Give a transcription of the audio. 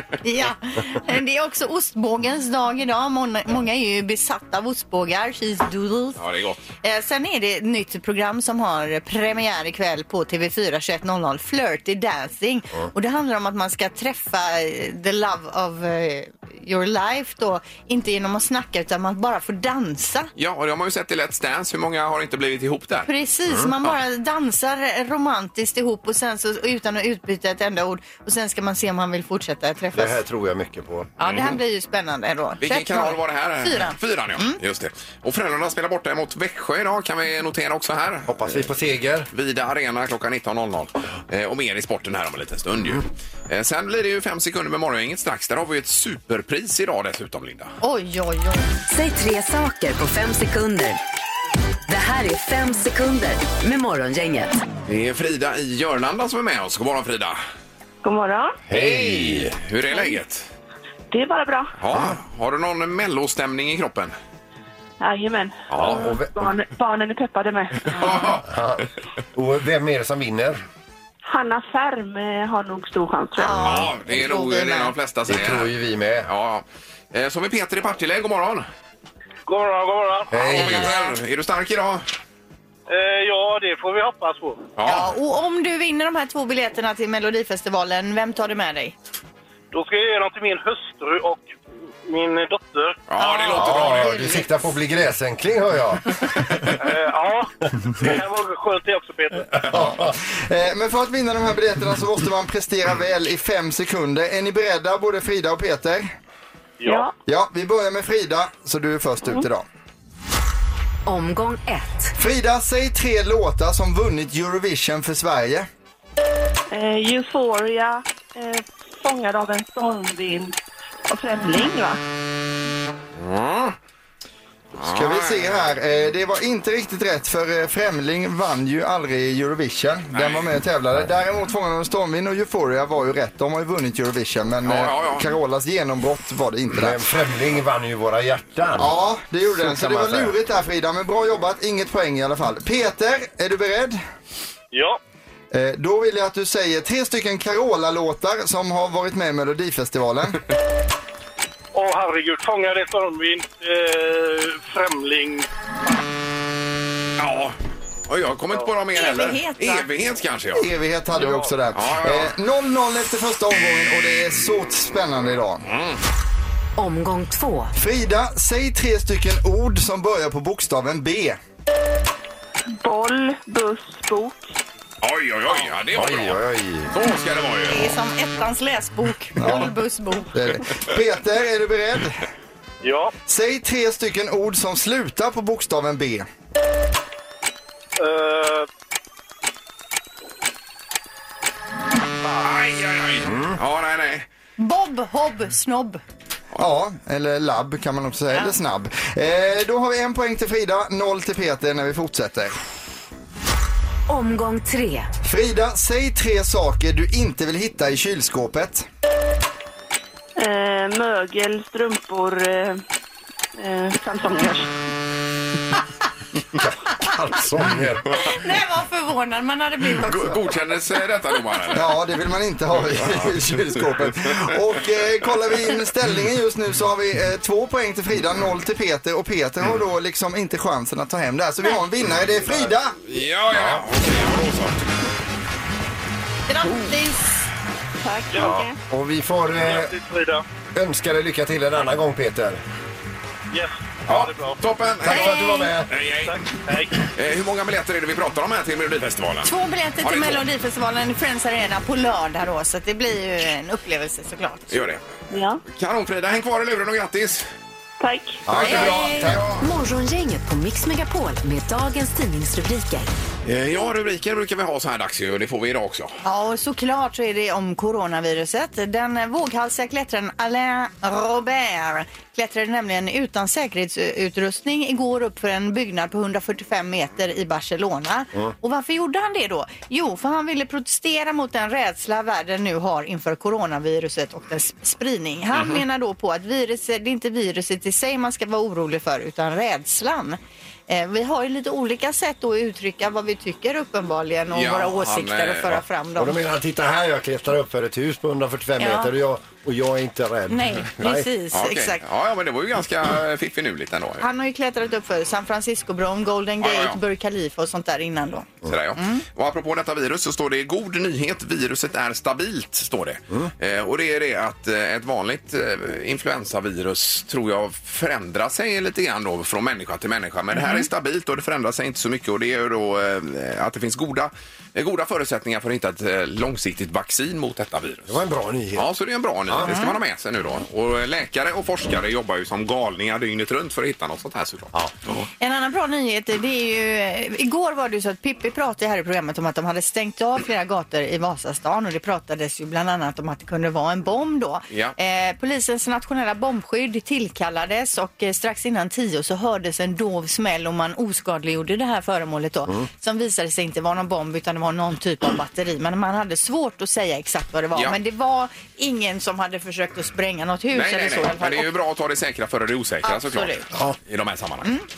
Ja. Det är också ostbågens dag idag. Många, många är ju besatta av ostbågar, cheese doodles. Ja, det är gott. Eh, Sen är det ett nytt program som har premiär ikväll på TV4 21.00, Flirty Dancing. Och det handlar om att man ska träffa eh, the love of eh, your life då. Inte genom att snacka utan man bara får dansa. Ja, och det har man ju sett i Let's Dance. Hur många har inte blivit ihop där? Precis, man bara dansar romantiskt ihop och sen så, och utan att utbyta ett enda ord. Och sen ska man se om han vill fortsätta Det träffas. här tror jag mycket på. Ja, det här blir ju spännande då. Vilken 21.00. kanal var det här? Fyran. Fyran, ja. Just det. Och Frölunda spelar borta mot Växjö idag kan vi notera också här. Hoppas vi på seger. Vida Arena klockan 19.00. Eh, och mer i sporten här om en liten stund ju. Eh, sen blir det ju fem sekunder med morgongänget strax. Där har vi ju ett superpris idag dessutom, Linda. Oj, oj, oj. Säg tre saker på fem sekunder. Det här är fem sekunder med Morgongänget. Det är Frida i Jörlanda som är med oss. God morgon Frida! God morgon. Hej! Hur är läget? Det är bara bra. Ja, har du någon mellostämning i kroppen? Jajamän. Ja, och, ve- Barn, barnen är peppade med. och vem är det som vinner? Hanna Färm eh, har nog stor chans tror jag. Ja, det är nog det är de flesta Det tror säger. ju vi med. Ja. Eh, Så har vi Peter i Partille. God morgon! God morgon, god morgon. Hej Hej! Peter! Är du stark idag? Eh, ja, det får vi hoppas på. Ja, och om du vinner de här två biljetterna till Melodifestivalen, vem tar du med dig? Då ska jag ge dem till min hustru och min dotter. Ja, det låter bra Ja, det. du siktar på att bli gräsänkling hör jag. Eh, ja, det här var skönt det också Peter. Eh, Men för att vinna de här biljetterna så måste man prestera väl i fem sekunder. Är ni beredda både Frida och Peter? Ja. Ja, vi börjar med Frida, så du är först ut idag. Omgång ett. Frida, säg tre låtar som vunnit Eurovision för Sverige. Eh, Euphoria, eh, Fångad av en stormvind och Främling va? Ska vi se Ah. här. Eh, Det var inte riktigt rätt för eh, Främling vann ju aldrig Eurovision. Den var med och tävlade. Däremot Fångarna av stormvind och Euphoria var ju rätt. De har ju vunnit Eurovision men Ja, eh, ja, ja. Carolas genombrott var det inte där. Men Främling vann ju våra hjärtan. Ja, det gjorde Så den. Så kan det man var säga. lurigt där Frida, men bra jobbat. Inget poäng i alla fall. Peter, är du beredd? Ja, Eh, Då vill jag att du säger tre stycken Carola-låtar som har varit med i Melodifestivalen. åh herregud. Fångad i stormvind, eh, främling. Ja. Oj, jag kommer inte på dem mer heller. Evighet, va? Evighet kanske, ja. Evighet hade vi också där. Ja, ja, ja. Eh, 0-0 efter första omgången och det är så spännande idag. Omgång två. Frida, säg tre stycken ord som börjar på bokstaven B. Boll, buss, bok. Oj, oj, oj. Ja, det var Oj, bra. oj, oj. Så ska det vara ju. Det är som ettans läsbok, bollbussbok. Det är det. Peter, är du beredd? Ja, Säg tre stycken ord som slutar på bokstaven B. eh, Aj, aj, aj. Ja, nej, nej. Bob, hobb, snobb. Ja, eller labb kan man också säga, eller snabb. Eh, då har vi en poäng till Frida, noll till Peter när vi fortsätter. Omgång tre. Frida, säg tre saker du inte vill hitta i kylskåpet. Eh, mögel, strumpor, eh, eh, Samsoners. Kalsonger. Nej, vad förvånad man hade blivit också. Go- Godkändes eh, detta domaren? Ja, det vill man inte ha i kylskåpet. Och eh, kollar vi in ställningen just nu så har vi eh, två poäng till Frida, noll till Peter och Peter har då liksom inte chansen att ta hem det här. Så vi har en vinnare, det är Frida! Ja, ja, ja. Okej, då så. Grattis! Tack så mycket. Och vi får eh, grattis Frida. önska dig lycka till en annan gång Peter. Yes, ha Ja, det bra. toppen. Tack för att du var med. Hej, hej. Tack, hej. Eh, Hur många biljetter är det vi pratar om här till Melodifestivalen? Två biljetter Ja, det till är två. Melodifestivalen i Friends Arena på lördag då, så att det blir ju en upplevelse såklart. Det Gör det. Ja, Kanon, Frida. Häng kvar i luren och grattis. tack. Ha det bra. Tack. Morgongänget på Mix Megapol med dagens tidningsrubriker. Eh, Ja, rubriker brukar vi ha så här dags ju och det får vi idag också. Ja, och såklart så är det om coronaviruset. Den våghalsiga klättraren Alain Robert klättrade nämligen utan säkerhetsutrustning igår upp för en byggnad på 145 meter i Barcelona. Och varför gjorde han det då? Jo, för han ville protestera mot den rädsla världen nu har inför coronaviruset och dess spridning. Han Mhm. menar då på att virus, det är inte viruset i sig man ska vara orolig för, utan rädslan. Eh, Vi har ju lite olika sätt då att uttrycka vad vi tycker uppenbarligen och Ja, våra han, åsikter eh, och föra fram Och dem. då menar han, titta här, jag klättrar upp för ett hus på 145 Ja. meter och jag, och jag är inte rädd. Nej, precis. Ja, okej. exakt. Ja, ja, men det var ju ganska eh, fiffinuligt ändå. ju. Han har ju klättrat upp för San Francisco-bron, Golden Ja, Gate, ja, ja. Burj Khalifa och sånt där innan då. Sådär, ja. Mm. Och apropå detta virus så står det god nyhet, viruset är stabilt. står det. Mm. Eh, och det är det att eh, ett vanligt eh, influensavirus tror jag förändrar sig lite grann då från människa till människa. Men det Mm. här är stabilt och det förändrar sig inte så mycket och det är ju då eh, att det finns goda, eh, goda förutsättningar för att hitta ett eh, långsiktigt vaccin mot detta virus. Det var en bra nyhet. Ja, så det är en bra nyhet. Det ska man ha med sig nu då. Och eh, läkare och forskare jobbar ju som galningar dygnet runt för att hitta något sånt här såklart. En annan bra nyhet det är ju, igår var det ju så att Pippi pratade här i programmet om att de hade stängt av flera gator i Vasastan och det pratades ju bland annat om att det kunde vara en bomb då. Ja. Eh, polisens nationella bombskydd tillkallades och eh, strax innan tio så hördes en dov smäll och man oskadliggjorde det här föremålet då Mm. som visade sig inte vara någon bomb utan det var någon typ av batteri. Men man hade svårt att säga exakt vad det var. Ja. Men det var ingen som hade försökt att spränga något hus Nej, eller nej, så i nej. alla Men fall. det är ju bra att ta det säkra före det osäkra Absolut. såklart. I de här sammanhangen. Mm.